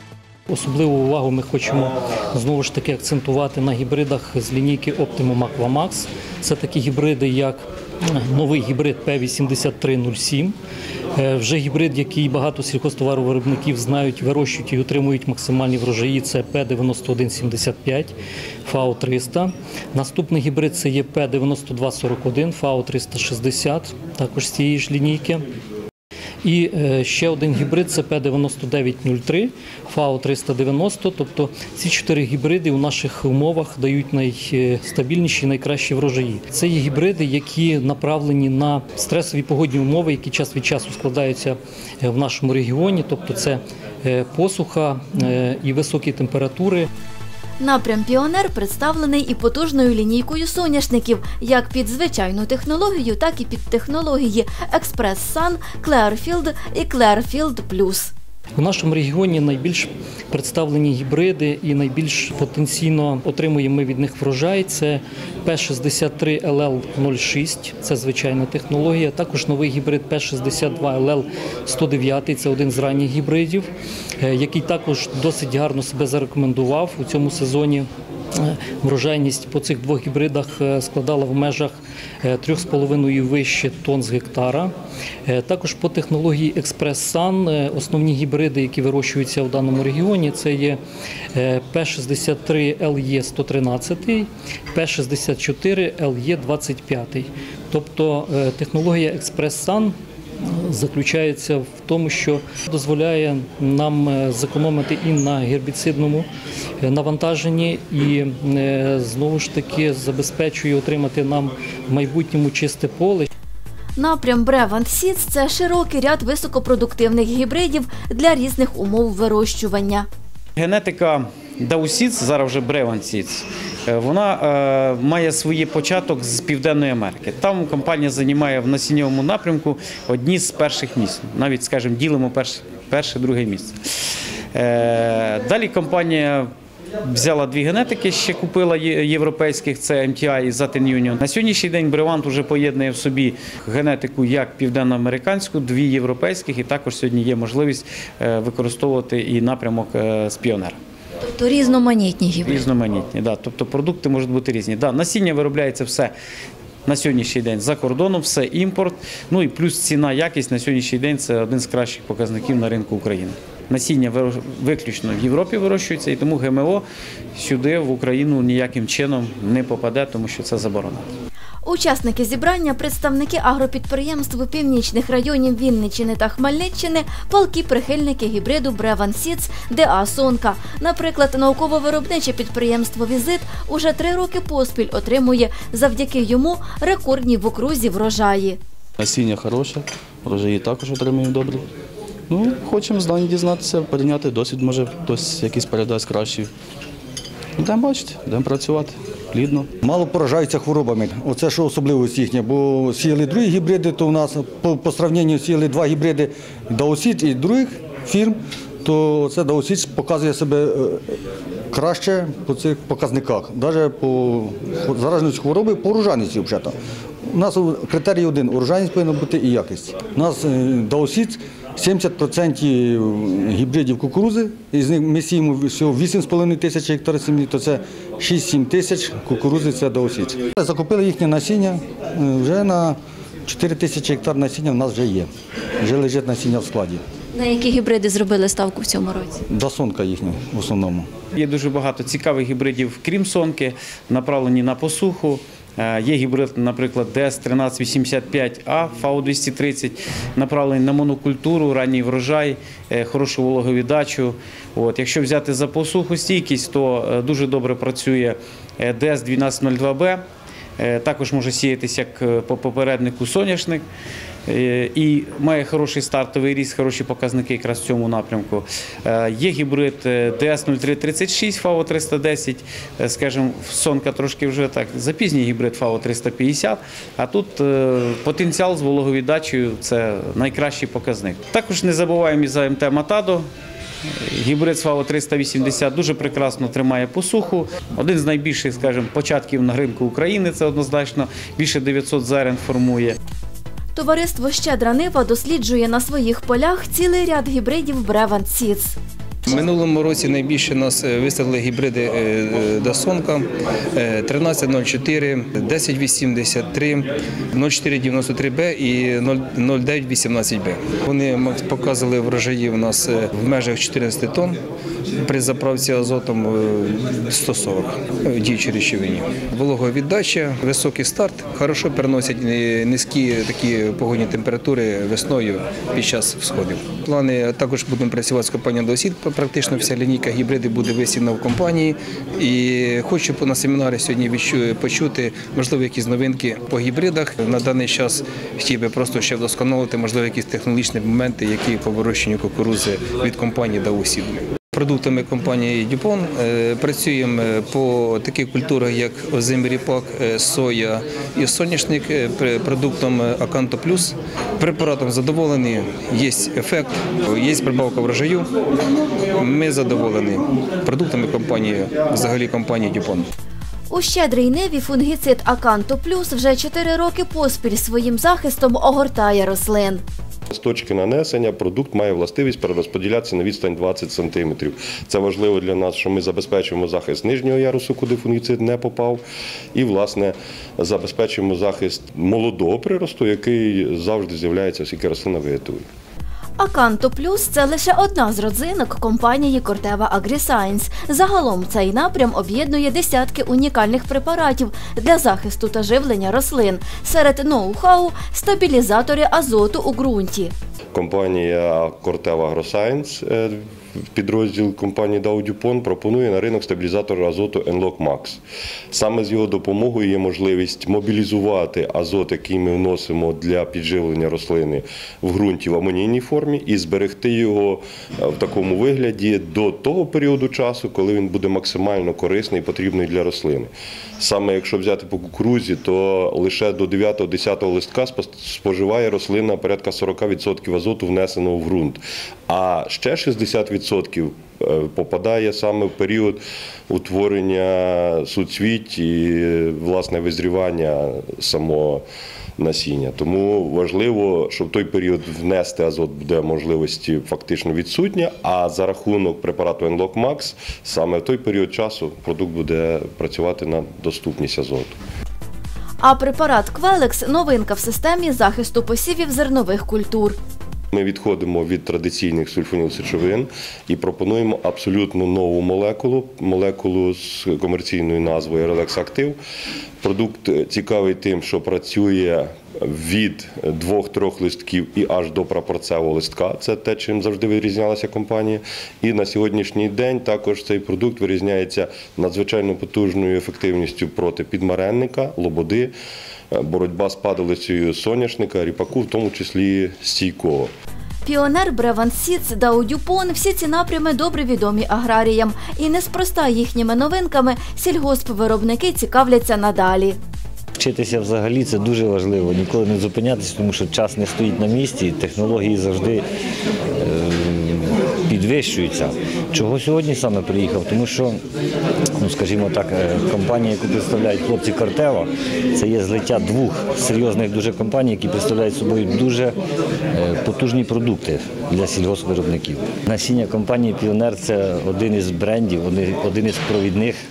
Особливу увагу ми хочемо знову ж таки акцентувати на гібридах з лінійки Optimum Aquamax. Це такі гібриди, як новий гібрид P8307. Е, Вже гібрид, який багато сільхозтоваровиробників знають, вирощують і отримують максимальні врожаї. Це П-9175, ФАО-300. Наступний гібрид це є П-9241, ФАО-360, також з цієї ж лінійки. І е, ще один гібрид це П-9903, ФАО 390. Тобто ці чотири гібриди у наших умовах дають найстабільніші, найкращі врожаї. Це є гібриди, які направлені на стресові погодні умови, які час від часу складаються е, в нашому регіоні. Тобто це е, посуха і високі температури. Напрям Піонер представлений і потужною лінійкою соняшників, як під звичайну технологію, так і під технології Експрес Сан, Clearfield і Clearfield Plus. У нашому регіоні найбільш представлені гібриди і найбільш потенційно отримуємо ми від них врожай. Це P63LL06, це звичайна технологія. Також новий гібрид P62LL109, це один з ранніх гібридів, який також досить гарно себе зарекомендував у цьому сезоні. Е, Врожайність по цих двох гібридах е, складала в межах е, 3,5 вище тонн з гектара. Е, Також по технології Експрес Сан е, основні гібриди, які вирощуються в даному регіоні, це є е, P63 LE 113, P64 LE 25. Тобто е, технологія Експрес Сан заключається в тому, що дозволяє нам е, зекономити і на гербіцидному е, навантаженні, і е, знову ж таки забезпечує отримати нам в майбутньому чисте поле. Напрям Brevant Seeds – це широкий ряд високопродуктивних гібридів для різних умов вирощування. Генетика Даусіц, зараз вже Бреван Сіц, вона е, має свій початок з Південної Америки. Там компанія займає в насіннєвому напрямку одні з перших місць. Навіть, скажімо, ділимо перше, друге місце. Е, далі компанія взяла дві генетики, ще купила європейських, це MTI і Zatin Union. На сьогоднішній день Бревант вже поєднує в собі генетику як південноамериканську, дві європейських, і також сьогодні є можливість е, використовувати і напрямок е, з піонера. Тобто різноманітні гібриди. Різноманітні, да. тобто продукти можуть бути різні. Да, насіння виробляється все на сьогоднішній день за кордоном, все імпорт. Ну і плюс ціна, якість на сьогоднішній день це один з кращих показників на ринку України. Насіння виключно в Європі вирощується, і тому ГМО сюди в Україну ніяким чином не попаде, тому що це заборонено. Учасники зібрання, представники агропідприємств північних районів Вінниччини та Хмельниччини, палки прихильники гібриду Бреван Сіц ДА Сонка. Наприклад, науково-виробниче підприємство Візит уже три роки поспіль отримує завдяки йому рекордні в окрузі врожаї. Насіння хороше, врожаї також отримуємо добре. Ну, хочемо знань дізнатися, порівняти досвід, може хтось якийсь передасть кращий. Йдемо бачити, йдемо працювати плідно. Мало поражаються хворобами. Оце що особливість їхня. Бо сіяли другі гібриди, то у нас по, по сравненню сіяли два гібриди Даосіт і других фірм, то це Даосіт показує себе е, краще по цих показниках. Навіть по зараженості хвороби, по урожайності взагалі. У нас критерій один урожайність повинна бути і якість. У нас е, Даосіт 70% гібридів кукурузи, із них ми сіємо всього 8,5 тисяч гектар землі, то це 6-7 тисяч кукурузи це доосіч. Закупили їхнє насіння, е, вже на 4 тисячі гектар насіння в нас вже є. Вже лежить насіння в складі. На які гібриди зробили ставку в цьому році? Досонка їхня в основному. Є дуже багато цікавих гібридів, крім сонки, направлені на посуху. Е, Є гібрид, наприклад, ДС-1385А, ФАУ-230, направлений на монокультуру, ранній врожай, е, хорошу вологовіддачу. От. Якщо взяти за посухостійкість, то е, дуже добре працює е, ДС-1202Б. Е, Також може сіятися як по попереднику соняшник і має хороший стартовий ріст, хороші показники якраз в цьому напрямку. Е, Є гібрид е, ДС-0336, ФАО-310, е, скажімо, сонка трошки вже так, запізній гібрид ФАО-350, а тут е, потенціал з вологовіддачею – це найкращий показник. Також не забуваємо і за МТ Матадо, Гібрид СВАО 380 дуже прекрасно тримає посуху. Один з найбільших, скажімо, початків на ринку України. Це однозначно більше 900 зерен формує. Товариство Щедра Нива досліджує на своїх полях цілий ряд гібридів Бревант Сіц. В минулому році найбільше нас е, виставили гібриди Дасонка е, 1304, 1083, 0493Б і 0918Б. Вони м- показували врожаї у нас е, в межах 14 тонн при заправці азотом е, 140 в діючій речовині. Вологовіддача, високий старт, хорошо переносять е, низькі такі погодні температури весною під час всходів. Плани також будемо працювати з компанією Досід. Практично вся лінійка гібриди буде висіяна в компанії. І хочу на семінарі сьогодні почути, можливо, якісь новинки по гібридах. На даний час хотів би просто ще вдосконалити, можливо, якісь технологічні моменти, які по вирощенню кукурузи від компанії Даусід. Продуктами компанії Дюпон е, працюємо по таких культурах, як озим ріпак, е, соя і соняшник, е, продуктом Аканто Плюс. Препаратом задоволені, є ефект, є прибавка врожаю. Ми задоволені продуктами компанії, взагалі компанії Дюпон. У щедрій ниві фунгіцид Аканто Плюс вже 4 роки поспіль своїм захистом огортає рослин. З точки нанесення продукт має властивість перерозподілятися на відстань 20 см. Це важливо для нас, що ми забезпечуємо захист нижнього ярусу, куди фунгіцид не попав, і, власне, забезпечуємо захист молодого приросту, який завжди з'являється, оскільки рослина вегетує. Аканто Плюс це лише одна з родзинок компанії Кортева Агрісайнс. Загалом цей напрям об'єднує десятки унікальних препаратів для захисту та живлення рослин. Серед ноу-хау стабілізатори азоту у ґрунті. Компанія Кортева е, підрозділ компанії Dow пропонує на ринок стабілізатор азоту Enlock Max. Саме з його допомогою є можливість мобілізувати азот, який ми вносимо для підживлення рослини в ґрунті в амонійній формі, і зберегти його е, в такому вигляді до того періоду часу, коли він буде максимально корисний і потрібний для рослини. Саме якщо взяти по кукурузі, то лише до 9-10 листка споживає рослина порядка 40% азоту внесеного в ґрунт. А ще 60% е, попадає саме в період утворення суцвіть і власне визрівання самого насіння. Тому важливо, що в той період внести азот буде можливості фактично відсутня, а за рахунок препарату Enlock Max саме в той період часу продукт буде працювати на доступність азоту. А препарат Квелекс новинка в системі захисту посівів зернових культур. Ми відходимо від традиційних сульфонілсечовин і пропонуємо абсолютно нову молекулу, молекулу з комерційною назвою Релексактив. Продукт цікавий тим, що працює від двох-трьох листків і аж до прапорцевого листка. Це те, чим завжди вирізнялася компанія. І на сьогоднішній день також цей продукт вирізняється надзвичайно потужною ефективністю проти підмаренника, лободи, боротьба з падалицею соняшника, ріпаку, в тому числі стійкого. Піонер Бреван Сіц, Дау Дюпон – всі ці напрями добре відомі аграріям. І неспроста їхніми новинками сільгоспвиробники цікавляться надалі. Вчитися взагалі це дуже важливо. Ніколи не зупинятися, тому що час не стоїть на місці, технології завжди е, підвищуються. Чого сьогодні саме приїхав? Тому що, ну скажімо так, е, компанія, яку представляють хлопці Картева, це є злиття двох серйозних дуже компаній, які представляють собою дуже е, потужні продукти для сільгоспвиробників. Насіння компанії Піонер це один із брендів, один із провідних